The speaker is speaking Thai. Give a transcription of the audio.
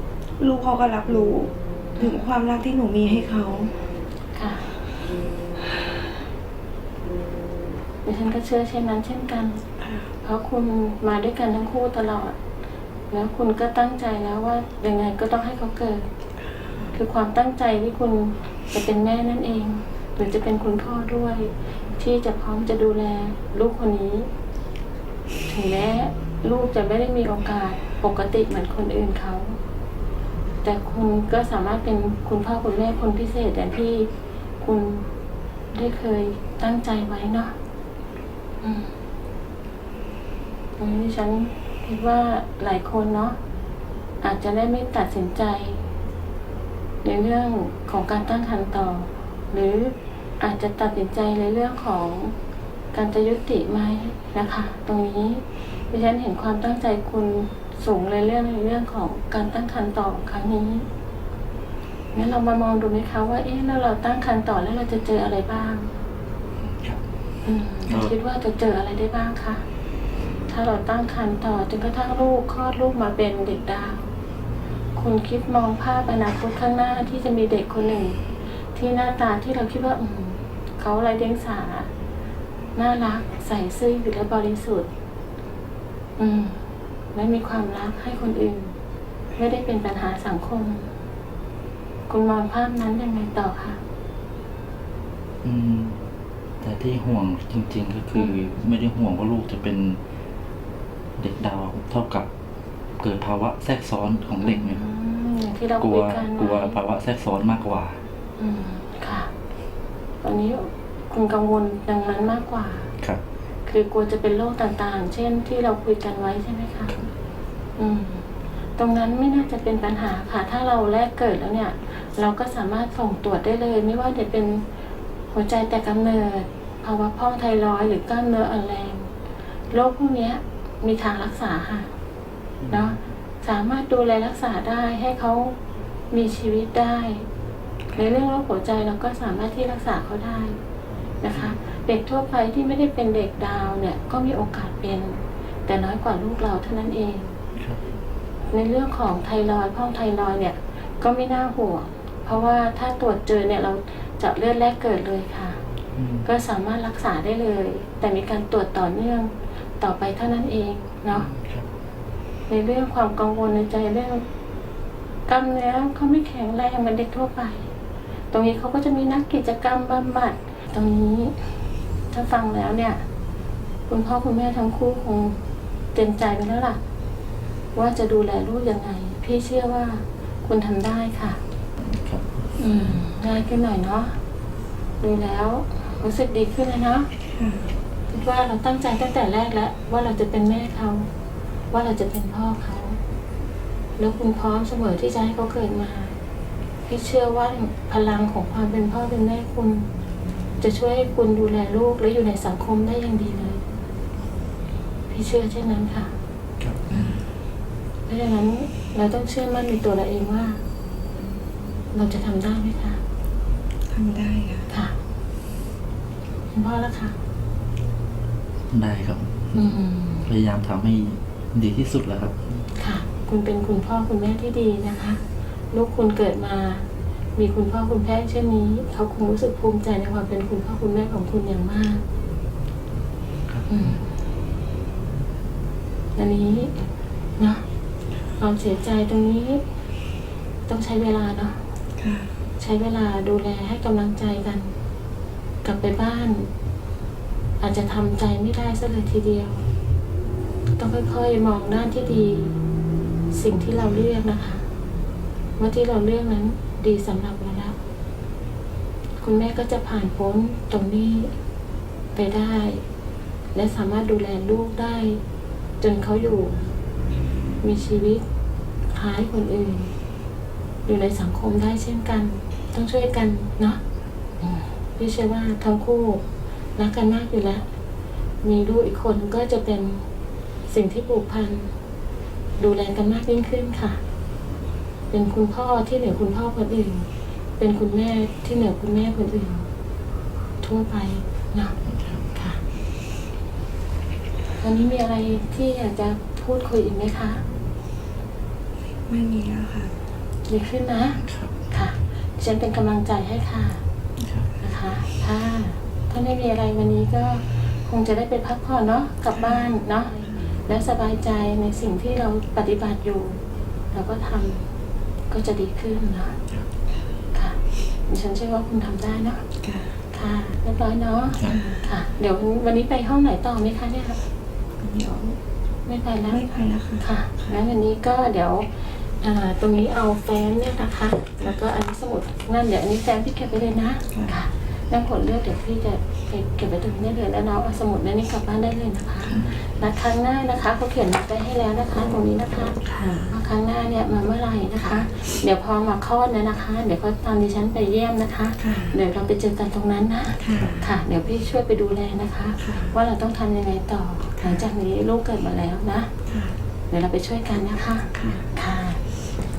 ลูกเขาก็รับรู้ ถึงความรักที่หนูมีให้เขาค่ะดิฉันก็เชื่อเช่นนั้นเช่นกันค่ะเพราะคุณมาด้วยกันทั้งคู่ตลอด แล้วคุณก็ตั้งใจแล้วว่ายังไงก็ต้องให้เขาเกิด คือความตั้งใจที่คุณจะเป็นแม่นั่นเอง หรือจะเป็นคุณพ่อด้วย ที่จะพร้อมจะดูแลลูกคนนี้ ถึงแม้ลูกจะไม่ได้มีโอกาส ปกติเหมือนคนอื่นเขา แต่คุณก็สามารถเป็นคุณพ่อคุณแม่คนพิเศษอย่างที่คุณได้เคยตั้งใจไว้เนาะอืมตรงนี้ฉันคิดว่าหลายคนเนาะอาจจะได้ไม่ตัดสินใจ ในเรื่องของการตั้งครรภ์ต่อ หรืออาจจะตัดสินใจในเรื่องของการจะยุติไหมนะคะ ตรงนี้ดิฉันเห็นความตั้งใจคุณ สูงเลยเรื่องในเรื่องของการตั้งครรภ์ต่อครั้งนี้งั้นเรามามองดูไหมคะว่าเอ๊ะแล้วเราตั้งครรภ์ต่อแล้วเราจะเจออะไรบ้างครับอืมคิดว่าจะเจออะไรได้บ้างคะถ้าเราตั้งครรภ์ต่อจนกระทั่งลูกคลอดลูกมาเป็นเด็กดาว คุณคิดมองภาพอนาคตข้างหน้าที่จะมีเด็กคนหนึ่ง ที่หน้าตาที่เราคิดว่าอืมเขาไรเดียงสาน่ารักใส่ซื่อและบริสุทธิ์ อืม และมีความรักให้คนอื่น ไม่ได้เป็นปัญหาสังคม คุณมองภาพนั้นยังไงต่อคะอืม แต่ที่ห่วงจริง ๆ ก็คือ ไม่ได้ห่วงว่าลูกจะเป็นเด็กดาวเท่ากับ เกิดภาวะแทรกซ้อนของเด็กเนี่ยอืมอย่างที่เรากลัคุวยกันกลัวไภาวะแทรกซ้อนมากกว่า อืมค่ะ ตอนนี้คุณกังวลดังนั้นมากกว่า ครับ คือกลัวจะเป็นโรคต่างๆ เช่นที่เราคุยกันไว้ใช่ไหมคะอืมตรงนั้นไม่น่าจะเป็นปัญหาค่ะ ถ้าเราแรกเกิดแล้วเนี่ย เราก็สามารถส่งตรวจได้เลย ไม่ว่าจะเป็นหัวใจแต่กำเนิดภาวะพองไทรอยด์หรือกล้ามเนื้ออ่อนแรงโรคพวกเนี้ยมีทางรักษาค่ะเนาะสามารถดูแลรักษาได้ให้เขามีชีวิตได้ ในเรื่องโรคหัวใจเราก็สามารถที่รักษาเขาได้นะคะ เด็กทั่วไปที่ไม่ได้เป็นเด็กดาวเนี่ย ก็มีโอกาสเป็น แต่น้อยกว่าลูกเราเท่านั้นเองครับคในเรื่องของไทรอยด์พอกไทรอยด์เนี่ย ก็ไม่น่าห่วงเพราะว่าถ้าตรวจเจอเนี่ยเราเจาะเลือดแรกเกิดเลยค่ะอืมก็สามารถรักษาได้เลย แต่มีการตรวจต่อเนื่องต่อไปเท่านั้นเองเนาะครับในเรื่องความกังวลในใจเรื่องกล้ามเนื้อเขาไม่แข็งแรงเหมือนเด็กทั่วไป ตรงนี้เขาก็จะมีนักกิจกรรมบำบัดตรงนี้ ถ้าฟังแล้วเนี่ย คุณพ่อคุณแม่ทั้งคู่คงเต็มใจไปแล้วล่ะ ว่าจะดูแลลูกยังไง พี่เชื่อว่าคุณทำได้ค่ะ ครับอืมง่ายขึ้นหน่อยเนาะดูแล้วรู้สึกดีขึ้นเลยเนาะค่ะคิดว่าเราตั้งใจตั้งแต่แรกแล้ว ว่าเราจะเป็นแม่เขา ว่าเราจะเป็นพ่อเขา แล้วคุณพร้อมเสมอที่จะให้เขาเกิดมา พี่เชื่อว่าพลังของความเป็นพ่อเป็นแม่คุณ จะช่วยให้คุณดูแลลูกและอยู่ในสังคมได้อย่างดีเลย พี่เชื่อเช่นนั้นค่ะครับเพราะฉะนั้นเราต้องเชื่อมั่นในตัวเราเองว่า เราจะทำได้ไหมคะทำได้ค่ะค่ะคุณพ่อแล้วค่ะ ได้ครับ อืม พยายามทำให้ดีที่สุดแล้วครับ ค่ะ คุณเป็นคุณพ่อคุณแม่ที่ดีนะคะ ลูกคุณเกิดมา มีคุณพ่อคุณแม่เช่นนี้ เขาคงรู้สึกภูมิใจในความเป็นคุณพ่อคุณแม่ของคุณอย่างมากครับอืมอันนี้เนาะความเสียใจตรงนี้ ต้องใช้เวลาเนาะค่ะใช้เวลาดูแลให้กำลังใจกัน กลับไปบ้าน อาจจะทำใจไม่ได้สักเลยทีเดียว ต้องค่อยๆมองด้านที่ดี สิ่งที่เราเลือกนะคะ ว่าที่เราเลือกนั้น ดีสำหรับเราแล้ว คุณแม่ก็จะผ่านพ้นตรงนี้ไปได้ และสามารถดูแลลูกได้ จนเขาอยู่ มีชีวิตคล้ายคนอื่น อยู่ในสังคมได้เช่นกัน ต้องช่วยกันเนาะพี่เชื่อว่าทั้งคู่รักกันมากอยู่แล้ว มีลูกอีกคนก็จะเป็นสิ่งที่ผูกพัน ดูแลกันมากยิ่งขึ้นค่ะ เป็นคุณพ่อที่เหนือคุณพ่อคนอื่น เป็นคุณแม่ที่เหนือคุณแม่คนอื่น ทั่วไปเนาะค่ะตอนนี้มีอะไรที่อยากจะพูดคุยอีกไหมคะ ไม่มีแล้วค่ะดีขึ้นนะครับค่ะดิฉันเป็นกำลังใจให้ค่ะครับนะคะถ้าถ้าไม่มีอะไรวันนี้ก็คงจะได้ไปพักผ่อนเนาะกลับบ้านเนาะและสบายใจในสิ่งที่เราปฏิบัติอยู่ เราก็ทำ ก็จะดีขึ้นเนาะค่ะดิฉันเชื่อว่าคุณทำได้เนาะค่ะ ค่ะเรียบร้อยเนาะครับ ค่ะ เดี๋ยววันนี้ไปห้องไหนต่อไหมคะเนี่ยเดี๋ยวไม่ไปแล้ว ไม่ไปแล้วค่ะ ค่ะงั้นวันนี้ก็เดี๋ยวอ่าตรงนี้เอาแฟ้มเนี่ยนะคะ แล้วก็อันนี้สมุดนั่นเดี๋ยวอันนี้แฟ้มพี่เก็บไปเลยนะ ค่ะ ค่ะแล้วผลเลือดเดี๋ยวพี่จะไปเก็บไว้ตรงนี้ได้เลยแล้วน้องเอาสมุดนั้นนี่กลับบ้านได้เลยนะคะนัดครั้งหน้านะคะเขาเขียนนัดไว้ให้แล้วนะคะ ตรงนี้นะคะค่ะว่าครั้งหน้าเนี่ยมาเมื่อไหร่นะคะ เดี๋ยวพอมาคลอดแล้วนะคะ เดี๋ยวเขาตามดิฉันไปเยี่ยมนะคะ ค่ะเดี๋ยวเราไปเจอกันตรงนั้นนะ ค่ะ ค่ะ เดี๋ยวพี่ช่วยไปดูแลนะคะ ค่ะ ว่าเราต้องทำยังไงต่อหลังจากนี้ลูกเกิดมาแล้วนะ ค่ะ เดี๋ยวเราไปช่วยกันนะคะ ค่ะ ค่ะ